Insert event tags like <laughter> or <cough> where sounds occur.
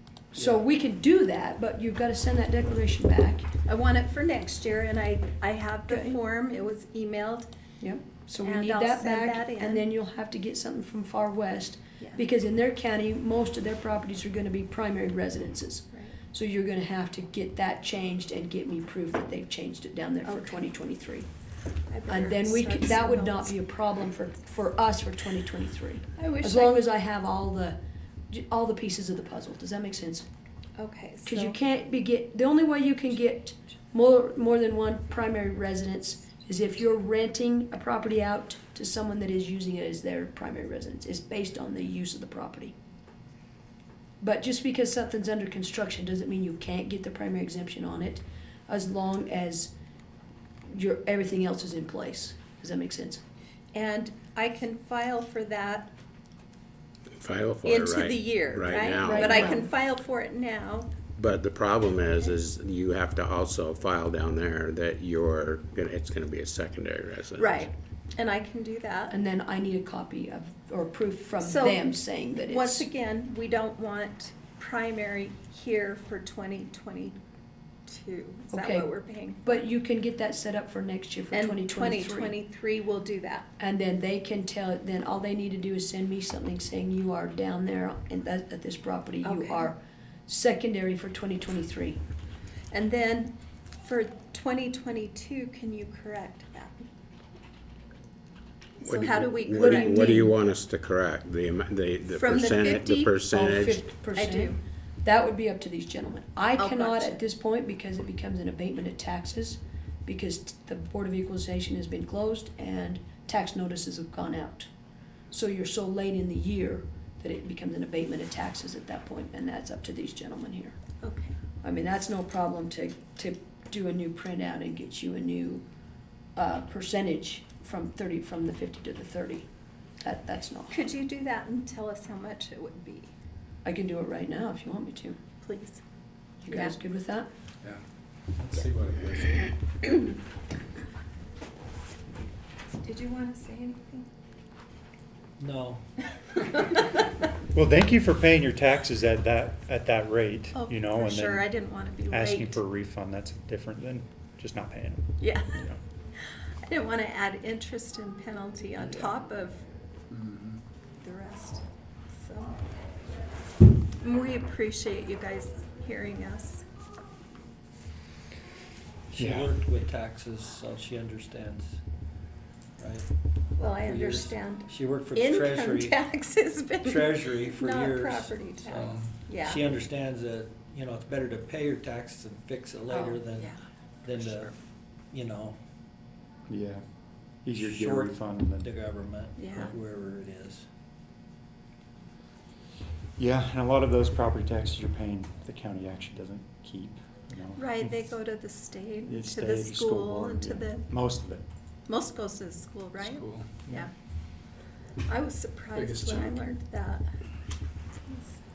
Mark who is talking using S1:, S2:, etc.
S1: So we can do that, but you've gotta send that declaration back.
S2: I want it for next year, and I, I have the
S1: Okay.
S2: form, it was emailed,
S1: Yep, so we
S2: And
S1: need
S2: I'll
S1: that
S2: send
S1: back,
S2: that in.
S1: and then you'll have to get something from Far West,
S2: Yeah.
S1: because in their county, most of their properties are gonna be primary residences.
S2: Right.
S1: So you're gonna have to get that changed and get me proof that they've changed it down there for
S2: Okay.
S1: twenty twenty-three.
S2: I better
S1: And then we,
S2: start
S1: could- that would
S2: somewhere
S1: not
S2: else.
S1: be a problem for, for us for twenty twenty-three.
S2: I wish
S1: As
S2: I
S1: long
S2: could-
S1: as I have all the, all the pieces of the puzzle, does that make sense?
S2: Okay,
S1: Cause you
S2: so,
S1: can't be get, the only way you can get more, more than one primary residence is if you're renting a property out to someone that is using it as their primary residence. It's based on the use of the property. But just because something's under construction doesn't mean you can't get the primary exemption on it as long as your, everything else is in place. Does that make sense?
S2: and I can file for that
S3: File for it
S2: into the
S3: right,
S2: year,
S3: right now.
S2: right? But I
S1: Right
S2: can
S1: now.
S2: file for it now,
S3: But the problem is, is you have to also file down there that you're, gonna it's gonna be a secondary residence.
S2: right, and I can do that.
S1: And then I need a copy of, or proof from
S2: So,
S1: them saying that
S2: Once
S1: it's,
S2: again, we don't want primary here for twenty twenty-two. Is that
S1: Okay.
S2: what we're paying?
S1: but you can get that set up for next year for twenty
S2: And twenty
S1: twenty-three.
S2: twenty-three will do that.
S1: And then they can tell, then all they need to do is send me something saying you are down there and that, at this property, you
S2: Okay.
S1: are secondary for twenty twenty-three.
S2: And then for twenty twenty-two, can you correct that? So
S3: What
S2: how
S3: you-
S2: do we
S3: What do you,
S2: correct?
S3: what do you want us to correct? The, amou- the, the
S2: From the
S3: percentage,
S2: 50? Oh,
S3: the percentage?
S2: I do.
S1: That would be up to these gentlemen. I
S2: Oh,
S1: cannot
S2: gotcha.
S1: at this point because it becomes an abatement of taxes because t- the Board of Equalization has been closed and tax notices have gone out. So you're so late in the year that it becomes an abatement of taxes at that point, and that's up to these gentlemen here.
S2: Okay,
S1: I mean, that's no problem to, to do a new printout and get you a new, uh, percentage from thirty, from the fifty to the thirty. That, that's not,
S2: could you do that and tell us how much it would be,
S1: I can do it right now if you want me to.
S2: please?
S1: You guys
S2: Yeah.
S1: good with that?
S4: Yeah, let's see what it is.
S2: Did you wanna say
S3: <laughs>
S2: anything?
S5: No.
S6: Well, thank you for paying your taxes at that, at that rate,
S2: Oh,
S6: you know,
S2: for
S6: and
S2: sure, I
S6: then
S2: didn't wanna be late.
S6: asking for a refund, that's different than just not paying them.
S2: Yeah,
S6: you know.
S2: <laughs> I didn't wanna add interest and penalty on top of
S4: Mm-hmm.
S2: the rest, so. And we appreciate you guys hearing us.
S5: She
S6: Yeah.
S5: worked with taxes, so she understands, right?
S2: Well, I
S5: For years.
S2: understand.
S5: She worked for the
S2: Income
S5: treasury,
S2: tax <laughs> has been.
S5: <laughs> treasury for
S2: Not
S5: years.
S2: property
S5: so
S2: tax, yeah.
S5: She understands that, you know, it's better to pay your taxes and fix it
S2: Oh,
S5: later than,
S2: yeah.
S5: than to,
S2: sure.
S5: you know,
S6: Yeah, easier to get a
S5: Short
S6: refund
S5: the
S6: than,
S5: government,
S2: Yeah.
S5: or whoever it is.
S6: yeah, and a lot of those property taxes you're paying, the county actually doesn't keep, you know.
S2: Right, they go to the state,
S6: It's
S2: to the
S6: state,
S2: school,
S6: board,
S2: and to
S6: yeah.
S2: the,
S6: Most of it.
S2: most goes to the school, right?
S4: School.
S2: Yeah. I was surprised
S4: Biggest
S2: when I
S4: chunk.
S2: learned that.